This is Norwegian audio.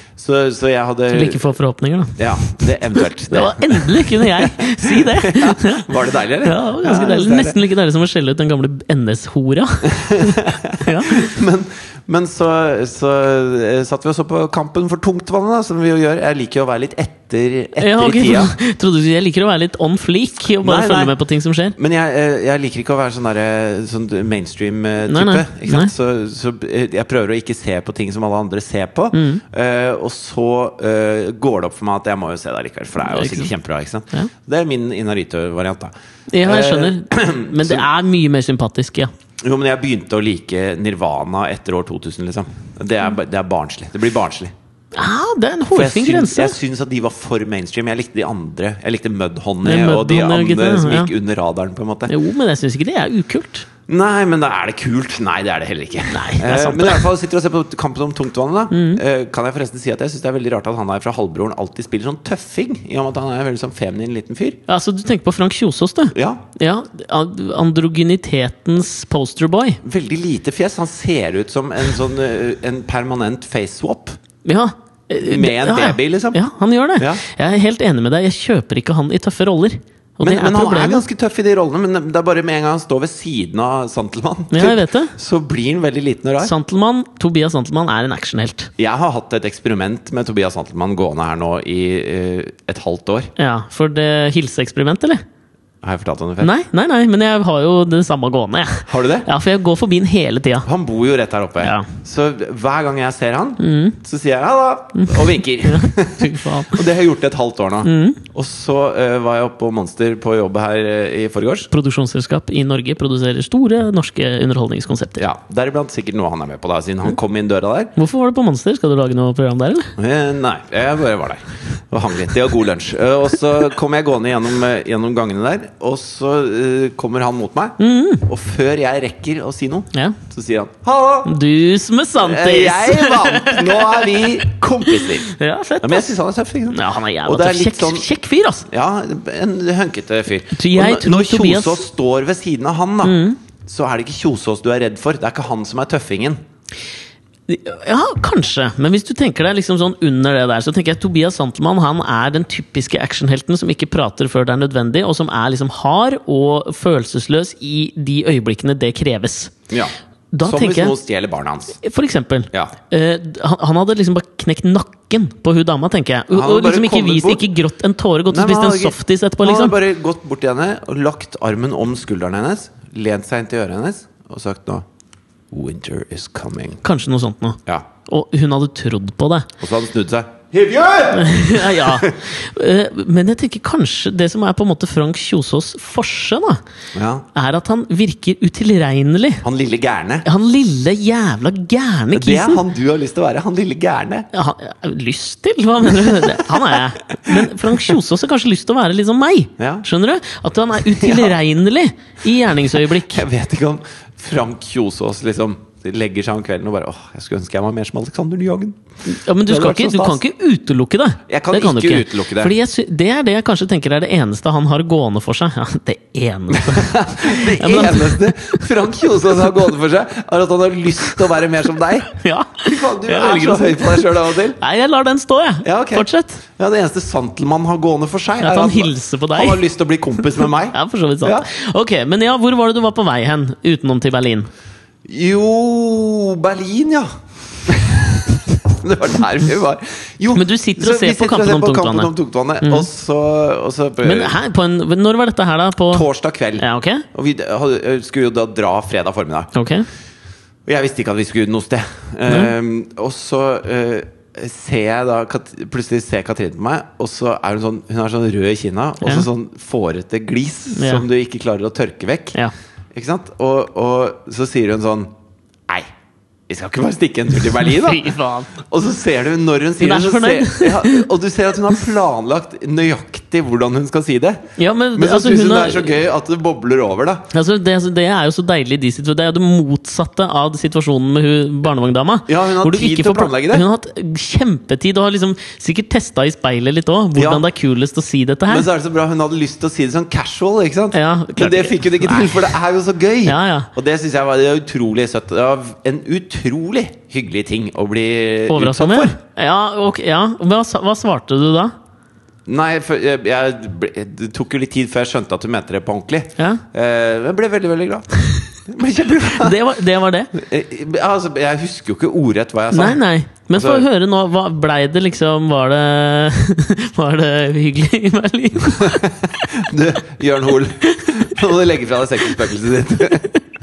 Så, så jeg hadde Like få forhåpninger, da. Ja, det eventuelt. Det var Eh, endelig kunne jeg si det! Var det deilig, eller? Ja, det var ganske deilig. Nesten like deilig som å skjelle ut den gamle NS-hora. Ja. Men, men så, så eh, satt vi og så på Kampen for tungtvannet, da, som vi jo gjør. Jeg liker jo å være litt etter, etter Ja, ok. i tida. Trodde du jeg liker å være litt on fleak og Nei, bare nei. følge med på ting som skjer? Men jeg, eh, jeg liker ikke å være sånn, der, eh, sånn Nei, nei. mainstream-type. Så, så eh, jeg prøver å ikke se på ting som alle andre ser på. Mm. Eh, og så eh, går det opp for meg at jeg må jo se det likevel, for det er jo Ikke sant. sikkert kjempebra. Ikke sant? Ja. Det er min Inarito-variant, da. Ja, jeg Eh, skjønner. Men det er mye mer sympatisk, ja. Jo, men jeg begynte å like Nirvana etter år 2000, liksom. Det er, ba- det er barnslig. Det blir barnslig. Ja, Ah, det er en For jeg hårfin syns, grense. jeg syns at de var for mainstream. Jeg likte de andre. Jeg likte Mudhoney Det er og de Mudhoney og andre gitarene, som ja. gikk under radaren, på en måte. Jo, men jeg syns ikke det er ukult. Nei, men da er det kult. Nei, det er det heller ikke. Nei, det er Eh, sant, Mm. men i alle fall sitter og ser på Kampen om tungtvannet. da Eh, Kan jeg forresten si at jeg syns det er veldig rart at han her fra Halvbroren alltid spiller sånn tøffing? I og med at han er en veldig sånn feminin liten fyr. Altså, du tenker på Frank Kjosås, du. Ja, Ja, androgynitetens posterboy. Veldig lite fjes. Han ser ut som en sånn eh, En permanent face swap. Ja. eh, Med det- en ja, ja. baby, liksom. Ja, han gjør det. Ja. Jeg er helt enig med deg. Jeg kjøper ikke han i tøffe roller. Og Men, det er men han problemet. er ganske tøff i de rollene, men det er bare med en gang han står ved siden av Santelmann, Ja, jeg vet det. så blir han veldig liten og rar. Santelmann, Tobias Santelmann er en actionhelt. Jeg har hatt et eksperiment med Tobias Santelmann gående her nå i eh, et halvt år. Ja, For det hilseeksperiment, eller? Har jeg fortalt om det før? Nei, nei, nei, men jeg har jo det samme gående, jeg. Har du det? Ja, for jeg går forbi den hele tida. Han bor jo rett her oppe. Ja. Så hver gang jeg ser han, så sier jeg 'halla' og vinker. Fy faen. og det har jeg gjort i et halvt år nå. Og så eh, var jeg oppe på Monster på jobb her eh, i forgårs. Produksjonsselskap i Norge produserer store norske underholdningskonsepter. Ja, Deriblant sikkert noe han er med på, da, siden han kom inn døra der. Hvorfor var det på Monster? Skal du lage noe program der, eller? Eh, Nei, jeg bare var der og hang litt. De har god lunsj. Eh, Og så kom jeg gående gjennom, eh, gjennom gangene der, og så eh, kommer han mot meg. Og før jeg rekker å si noe, Ja. så sier han 'halla, Du som er santis! eh, jeg vant! Nå er vi kompiser'. Ja, fett. Ja, men jeg syns han er tøff. ikke sant? Ja, han er Og jævla det er tøff. litt Kjekk, sånn kjekk fyr, altså! Ja, en hønkete fyr. Så jeg og tror når- når Tobias- Mm. Kjosås står ved siden av han, da, så er det ikke Kjosås du er redd for. Det er ikke han som er tøffingen. Ja, kanskje. Men hvis du tenker deg liksom sånn under det der, så tenker jeg at Tobias Santelmann han er den typiske actionhelten som ikke prater før det er nødvendig, og som er liksom hard og følelsesløs i de øyeblikkene det kreves. Ja. Da som tenker hvis jeg- noen stjeler barna hans. For eksempel. Ja. Eh, han, han hadde liksom bare knekt nakken på hun dama, tenker jeg. Og, hadde og bare liksom ikke kommet vist, bort. ikke grått en tåre, gått og Nei, men spist han en hadde ikke- softis etterpå, Han liksom. hadde bare gått bort til henne og lagt armen om skulderen hennes, lent seg inn til øret hennes og sagt nå Winter is coming. Kanskje noe sånt noe. Ja. Og hun hadde trodd på det. Og så hadde han snudd seg. Hivjør! ja, ja. Eh, Men jeg tenker kanskje det som er på en måte Frank Kjosås forse, da, Ja. er at han virker utilregnelig. Han lille gærne. Han lille jævla gærne Det er kisen. han du har lyst til å være. Han lille gærne. Ja, Han, ja, lyst til? Hva mener du? Det- Han er jeg. Men Frank Kjosås har kanskje lyst til å være litt som meg. Ja. Skjønner du? At han er utilregnelig i gjerningsøyeblikk. Jeg vet ikke om Frank Kjosås liksom legger seg om kvelden og bare åh, jeg skulle ønske jeg var mer som Alexander Nyhagen. Ja, men du, Det hadde skal vært så ikke, du kan stas. ikke utelukke det. Jeg kan det du ikke utelukke det. Fordi jeg, sy- det er det jeg kanskje tenker er det eneste han har gående for seg. Ja, det eneste. Det Ja, men- eneste Frank Kjosås har gående for seg, er at han har lyst til å være mer som deg. Ja. Fy faen, du Jeg er velger så å si høy på deg sjøl av og til. Nei, jeg lar den stå, jeg. Ja, ok. Fortsett. Ja, Det eneste Santelmann har gående for seg, at han hilser på deg. han har lyst til å bli kompis med meg. Ja, for så vidt sant. Ok, Men ja, hvor var det du var på vei hen, utenom til Berlin? Jo Berlin, ja. Det var der vi var. Jo, Men du sitter og så ser vi på Kampen ser om på tungtvannet. Mm. tungtvannet, Og så, og så Men hæ, på en, Når var dette her, da? På Torsdag kveld. Ja, ok? Og vi hadde- eh, skulle jo da dra fredag formiddag. Ok. Og jeg visste ikke at vi skulle noe sted. Mhm. Ehm, og så eh, ser jeg da Kat plutselig ser Katrine på meg, og så er hun sånn Hun er sånn rød i kinna, og så Ja. sånn fårete glis Ja. som du ikke klarer å tørke vekk. Ja. Ikke sant? Og, og så sier hun sånn Nei, vi skal ikke bare stikke en tur til Berlin, da. Fy faen. Og så ser du når hun sier Hun er så så fornøyd. ser, ja, Og du ser at hun har planlagt nøyaktig hvordan hun skal si det. Ja, men, Men så altså, syns hun hun det er har- så gøy at det bobler over, da. Altså, det, altså, det er jo så deilig i de situasjonene. Det er jo det motsatte av situasjonen med hun barnevogndama. Ja, hun har Hvor du tid ikke til å får pla- planlegge det. Hun har hatt kjempetid og har liksom sikkert testa i speilet litt òg, Ja. hvordan det er kulest å si dette Men her. så er det så bra, hun hadde lyst til å si det sånn casual, ikke sant? Ja, klart Men det ikke. fikk hun ikke til, for det er jo så gøy! Ja, ja. Og det syns jeg var det var utrolig søtt. Det var en utrolig hyggelig ting å bli Overraska utsatt med? for. Ja, ok, ja. Hva, sa- hva svarte du da? Nei, for jeg, jeg, ble- det tok jo litt tid før jeg skjønte at hun mente det på ordentlig. Ja. Eh, men jeg ble veldig, veldig glad. Jeg ble kjempeglad. Det var det. Var det. Eh, altså, jeg husker jo ikke ordrett hva jeg sa. Nei, nei. Men få Altså- høre nå. Hva blei det liksom Var det, var det hyggelig i Berlin? Du, Jørn Hoel, nå må du legge fra deg sexspøkelset ditt.